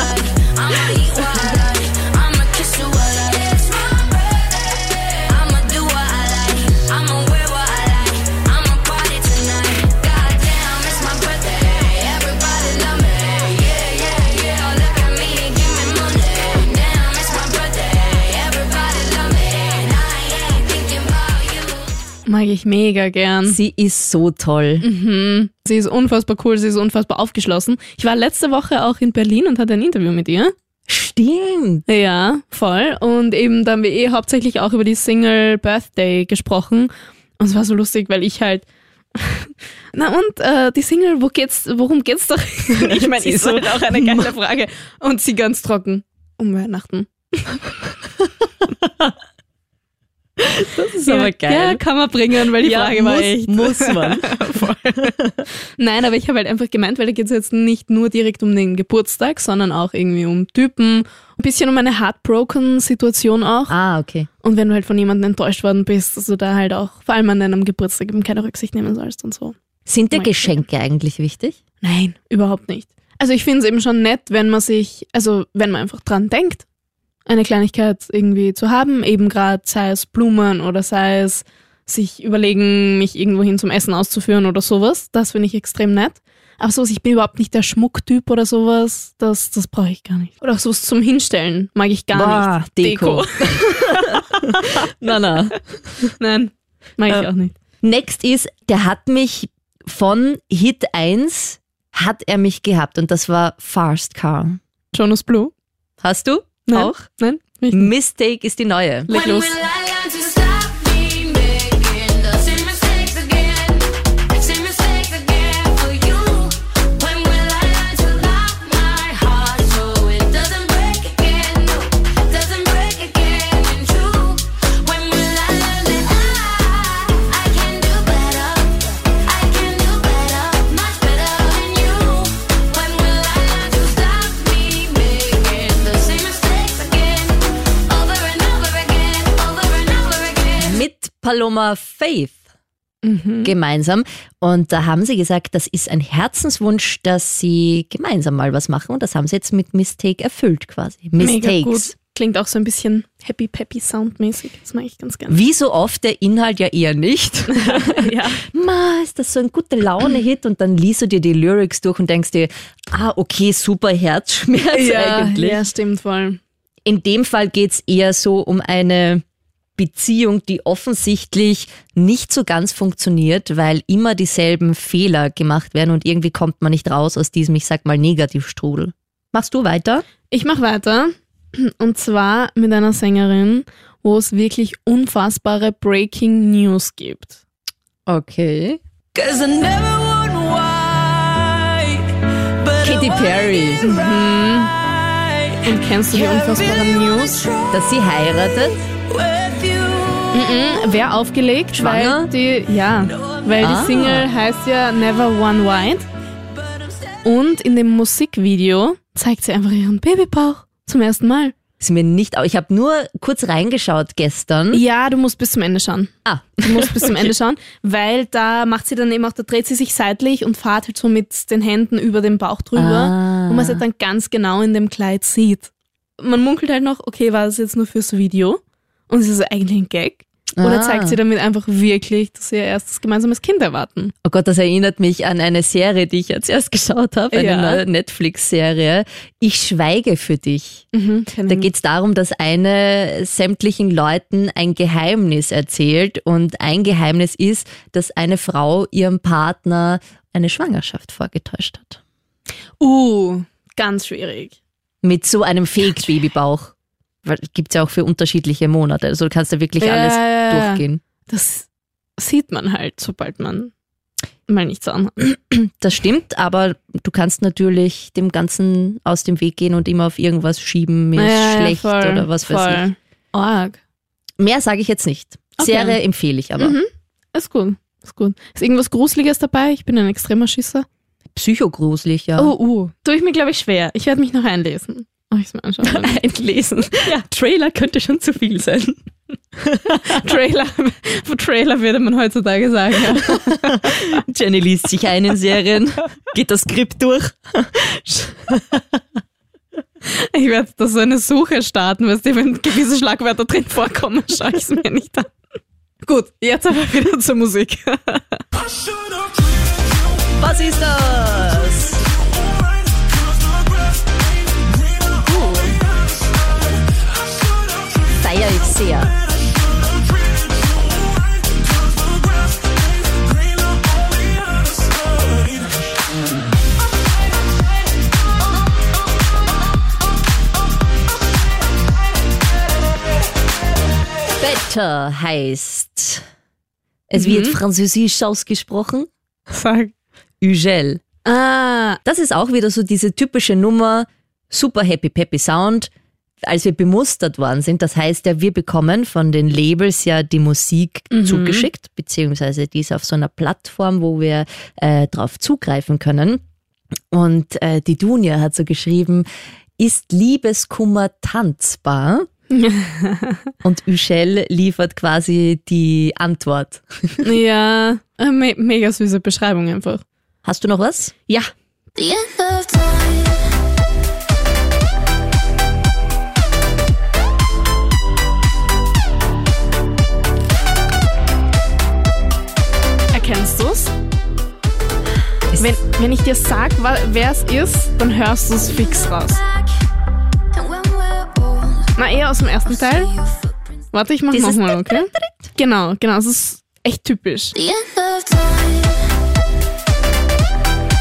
I'ma kiss you while I kiss my breath. I'ma do what I like. I'ma wear what I like. I'ma party tonight. Goddamn, it's my birthday. Everybody love me. Yeah, yeah, yeah. Look at me and give me money. Damn, it's my birthday. Everybody love me. And I ain't thinking about you. Mag ich mega gern. Sie ist so toll. Sie ist unfassbar cool, sie ist unfassbar aufgeschlossen. Ich war letzte Woche auch in Berlin und hatte ein Interview mit ihr. Stimmt. Ja, voll. Und eben, da haben wir eh hauptsächlich auch über die Single Birthday gesprochen. Und es war so lustig, weil ich halt. Na und äh, die Single, wo geht's, worum geht's doch? Ich meine, Sie ist ist halt auch eine geile Frage. Und sie ganz trocken. Um Weihnachten. Das ist ja, Ja, kann man bringen, weil die Ja, Frage muss, war echt. muss man. Nein, aber ich habe halt einfach gemeint, weil da geht es jetzt nicht nur direkt um den Geburtstag, sondern auch irgendwie um Typen, ein bisschen um eine Heartbroken-Situation auch. ah, okay. Und wenn du halt von jemandem enttäuscht worden bist, dass du da halt auch, vor allem an deinem Geburtstag, eben keine Rücksicht nehmen sollst und so. Sind dir Mein Gott. Geschenke eigentlich wichtig? Nein, überhaupt nicht. Also ich finde es eben schon nett, wenn man sich, also wenn man einfach dran denkt, eine Kleinigkeit irgendwie zu haben, eben gerade sei es Blumen oder sei es sich überlegen, mich irgendwohin zum Essen auszuführen oder sowas, das finde ich extrem nett. Aber sowas, ich bin überhaupt nicht der Schmucktyp oder sowas, das, das brauche ich gar nicht. Oder auch sowas zum Hinstellen mag ich gar Boah, nicht. Deko. Na, na. Nein, mag ich Ähm, auch nicht. Next ist, der hat mich von Hit 1 hat er mich gehabt und das war Fast Car. Jonas Blue? Hast du? Nein. Auch? Nein? Nicht. Mistake ist die neue. Leg los. When will I learn to stop me making the same mistakes again? Same mistakes again for you. When will I learn to lock my heart so it doesn't break again? No, doesn't break again. And true. When will I learn that I I can do better? I can do better, much better than you. When will I learn to stop me Paloma Faith Mhm. gemeinsam. Und da haben sie gesagt, das ist ein Herzenswunsch, dass sie gemeinsam mal was machen. Und das haben sie jetzt mit Mistake erfüllt quasi. Mistakes. Mega gut. Klingt auch so ein bisschen happy peppy soundmäßig. Das mag ich ganz gerne. Wie so oft der Inhalt ja eher nicht. Ja. Ma, ist das so ein gute Laune-Hit? Und dann liest du dir die Lyrics durch und denkst dir, ah, okay, super Herzschmerz eigentlich. ja, stimmt voll. In dem Fall geht's eher so um eine Beziehung, die offensichtlich nicht so ganz funktioniert, weil immer dieselben Fehler gemacht werden und irgendwie kommt man nicht raus aus diesem, ich sag mal, Negativstrudel. Machst du weiter? Ich mache weiter. Und zwar mit einer Sängerin, wo es wirklich unfassbare Breaking News gibt. Okay. Cause I never would why, but Katy I Perry. wanted it right. Und kennst du die unfassbaren News? Dass sie heiratet? With you, Mm. Mhm, Wer aufgelegt? Schwanger? Weil die, ja, weil Ah. die Single heißt ja Never One White. Und in dem Musikvideo zeigt sie einfach ihren Babybauch zum ersten Mal. Ist mir nicht, au- ich habe nur kurz reingeschaut gestern. Ja, du musst bis zum Ende schauen. Ah, Du musst bis zum Ende schauen, weil da macht sie dann eben auch, da dreht sie sich seitlich und fahrt halt so mit den Händen über den Bauch drüber, Ah. wo man es halt dann ganz genau in dem Kleid sieht. Man munkelt halt noch, okay, war das jetzt nur fürs Video und es ist eigentlich ein Gag? Ah. Oder zeigt sie damit einfach wirklich, dass sie ihr erstes gemeinsames Kind erwarten? Oh Gott, das erinnert mich an eine Serie, die ich jetzt erst geschaut habe, eine Ja. neue Netflix-Serie. Ich schweige für dich. Mhm, Da geht es darum, dass eine sämtlichen Leuten ein Geheimnis erzählt und ein Geheimnis ist, dass eine Frau ihrem Partner eine Schwangerschaft vorgetäuscht hat. uh, ganz schwierig. Mit so einem Fake-Babybauch. Gibt es ja auch für unterschiedliche Monate. Also du kannst da wirklich Ja, alles ja, ja. durchgehen. Das sieht man halt, sobald man mal nichts anhat. Das stimmt, aber du kannst natürlich dem Ganzen aus dem Weg gehen und immer auf irgendwas schieben, mir ist schlecht oder was weiß ich. Org. Mehr sage ich jetzt nicht. Okay. Serie empfehle ich aber. Mhm. Ist gut, ist gut. Ist irgendwas Gruseliges dabei? Ich bin ein extremer Schisser. Psychogruselig, ja. Oh, uh. Tue ich mir, glaube ich, schwer. Ich werde mich noch einlesen. Oh, ich's mir anschauen. Einlesen. Trailer könnte schon zu viel sein. Trailer, Trailer würde man heutzutage sagen. Ja. Jenny liest sich ein in Serien, geht das Skript durch. Ich werde da so eine Suche starten, weißt du, wenn gewisse Schlagwörter drin vorkommen, schaue ich es mir nicht an. Gut, jetzt aber wieder zur Musik. I should have treated you Was ist das? right, 'cause the rest ain't real. I should have treated Feier ich sehr. Better heißt. Es wird französisch ausgesprochen. Sag. Ugel. Ah, Das ist auch wieder so diese typische Nummer, super happy peppy Sound. Als wir bemustert worden sind, das heißt ja, wir bekommen von den Labels ja die Musik zugeschickt, beziehungsweise die ist auf so einer Plattform, wo wir äh, drauf zugreifen können. Und äh, die Dunja hat so geschrieben, ist Liebeskummer tanzbar? Und Michelle liefert quasi die Antwort. ja. Äh, Me mega süße Beschreibung einfach. Hast du noch was? Ja. The end of time. Erkennst du's? Wenn, wenn ich dir sag, wa- wer es ist, dann hörst du es fix raus. Back to when we're old. Na, eher aus dem ersten Teil. See your footprints. Warte, ich mach Dieses nochmal, okay? Genau, genau, es ist echt typisch. The end of time.